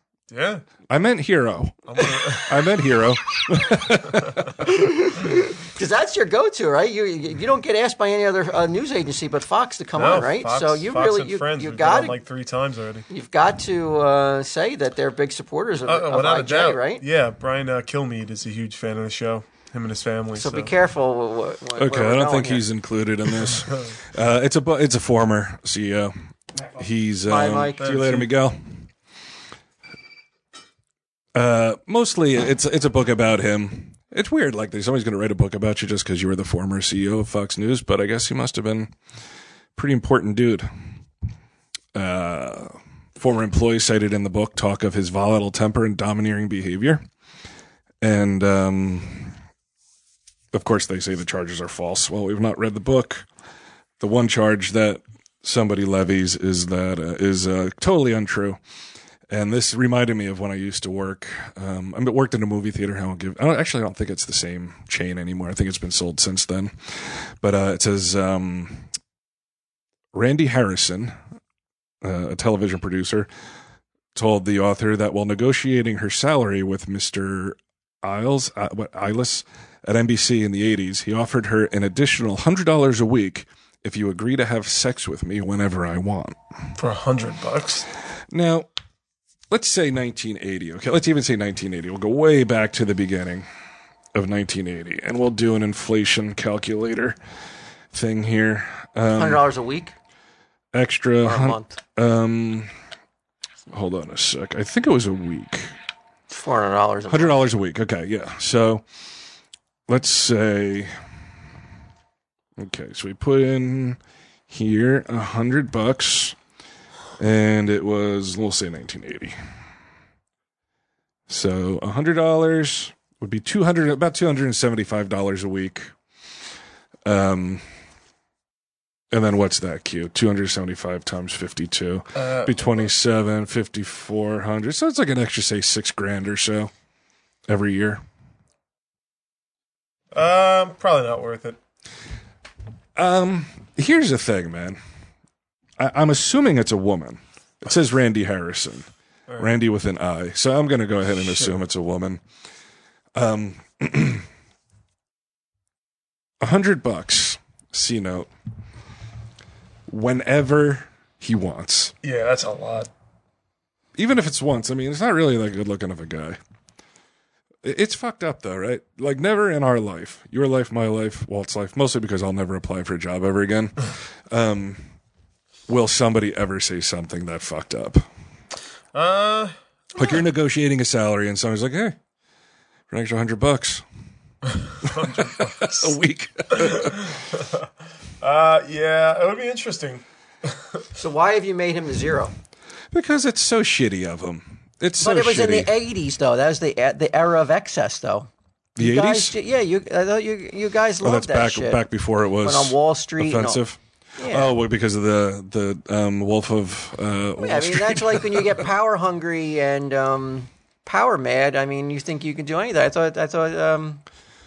Yeah. I meant hero. I meant hero. Because that's your go-to, right? You you you don't get asked by any other uh, news agency but Fox to come on, right? Fox- so you Fox really and you, friends. you We've been on, got to, like three times already. you've got to uh, say that they're big supporters of, Uh, of without IJ, a doubt, right? Yeah, Brian uh, Kilmeade is a huge fan of the show. Him and his family. So So, be careful. wh- wh- wh- where Okay, we're I don't going think here. he's included in this. uh, it's a bu- it's a former CEO. He's um, Bye, Mike. See you later, Miguel. Uh, mostly, it's it's a book about him. It's weird, like somebody's going to write a book about you just because you were the former CEO of Fox News. But I guess he must have been a pretty important dude. Uh, former employees cited in the book talk of his volatile temper and domineering behavior, and um, of course, they say the charges are false. Well, we've not read the book. The one charge that somebody levies is that uh, is uh, totally untrue, And this reminded me of when I used to work. Um, I worked in a movie theater. I won't give. I don't, actually, I don't think it's the same chain anymore. I think it's been sold since then. But uh, it says um, Randy Harrison, uh, a television producer, told the author that while negotiating her salary with Mister Isles, uh, what Isles, at NBC in the '80s, he offered her an additional hundred dollars a week if you agree to have sex with me whenever I want. for a hundred bucks. Now, let's say 1980. Okay, let's even say 1980. We'll go way back to the beginning of 1980, and we'll do an inflation calculator thing here. Hundred dollars a week or Extra a um, hun- month? Um, hold on a sec. I think it was a week. Four hundred dollars a month. Hundred dollars a week. Okay, yeah. So let's say, okay, so we put in here a hundred bucks, and it was we'll say nineteen eighty. So a hundred dollars would be two hundred, about two hundred and seventy-five dollars a week. Um, and then what's that? Q two hundred seventy-five times fifty-two Uh, be 27 5400 so it's like an extra say six grand or so every year um, probably not worth it. um here's the thing man I- i'm assuming it's a woman it says randy harrison randy with an i so i'm gonna go ahead and assume it's a woman um a hundred bucks c note whenever he wants Yeah, that's a lot. even if it's once, I mean, it's not really that good looking of a guy. I- It's fucked up though, right? Like never in our life, your life, my life, Walt's life, mostly because I'll never apply for a job ever again. um, will somebody ever say something that fucked up? Uh, Like you're negotiating a salary and somebody's like, "Hey, for an extra hundred bucks, a week." uh, yeah, it would be interesting. So why have you made him zero? because it's so shitty of him. It's so But it was shitty. in the '80s, though. That was the e, the era of excess, though. The You guys 80s? ju- yeah, you I thought you you guys Oh, loved that's that back shit. back before it was Went on Wall Street and all- offensive. Yeah. Oh, well, because of the the um, Wolf of uh, Wall Yeah, I mean Street. that's like when you get power hungry and um, power mad. I mean, you think you can do anything. I thought I thought um,